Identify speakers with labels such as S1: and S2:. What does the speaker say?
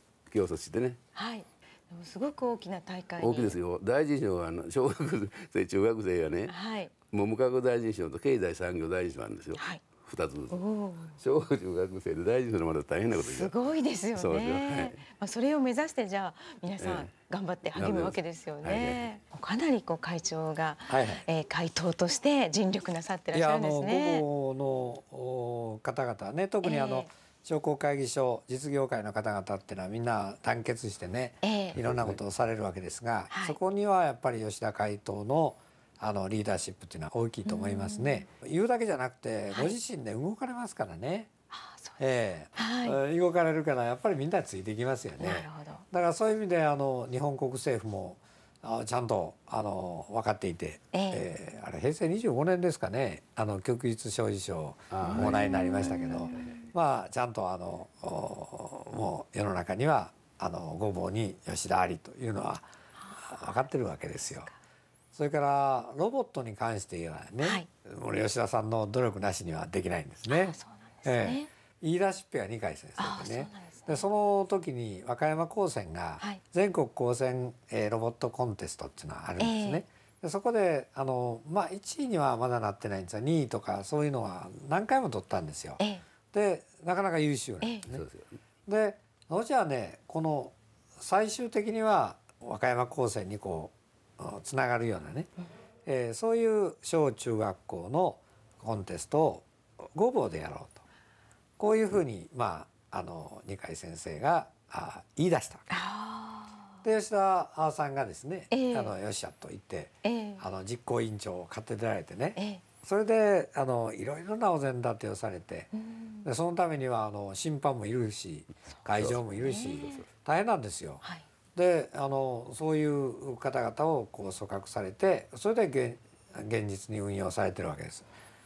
S1: 競争してね。はい。
S2: すごく大きな大会
S1: 大きいですよ。大臣賞はあの小学生中学生がね、はい、文部科学大臣賞と経済産業大臣賞あるんですよ。はい。二つ。小中学生で大事するまで大変なこと
S2: すごいですよね。はい、まあそれを目指してじゃあ皆さん頑張って励むわけですよね。はい、かなりこう会長が、はえー、会頭として尽力なさってらっしゃるんですね。
S3: 午後の方々ね特にあの、えー商工会議所実業界の方々っていうのはみんな団結してね、えー、いろんなことをされるわけですが、はい、そこにはやっぱり吉田会頭のあのリーダーシップっていうのは大きいと思いますね。言うだけじゃなくてご自身で動かれますからね。ええ。はい、動かれるからやっぱりみんなついていきますよね。だからそういう意味であの日本国政府もあちゃんとあの分かっていて、ええ。ー、あれ平成25年ですかね。あの旭日商事賞おもらいになりましたけど、まあちゃんとあのもう世の中にはあのごぼうに吉田ありというのは分かってるわけですよ。それからロボットに関してはね、はい、森吉田さんの努力なしにはできないんですね。すねえー、言い出しっぺは2回先生でね。でその時に和歌山高専が全国高専、えー、ロボットコンテストっていうのがあるんですね。えー、でそこであの、まあ、1位にはまだなってないんですが2位とかそういうのは何回も取ったんですよ。えー、でなかなか優秀なんですね。えー、でじゃあねこの最終的には和歌山高専にこうつながるようなね、えー、そういう小中学校のコンテストをごぼうでやろうと。こういうふうに、まあ、あの二階先生があ言い出したで吉田さんがですね、えー、あのよっしゃと言って、えー、あの実行委員長を勝てられてね、えー、それであのいろいろなお膳立てをされて、でそのためにはあの審判もいるし会場もいるし、大変なんですよ。はいであのそういう方々をこう組閣されてそれで現現実に運用されてるわけです。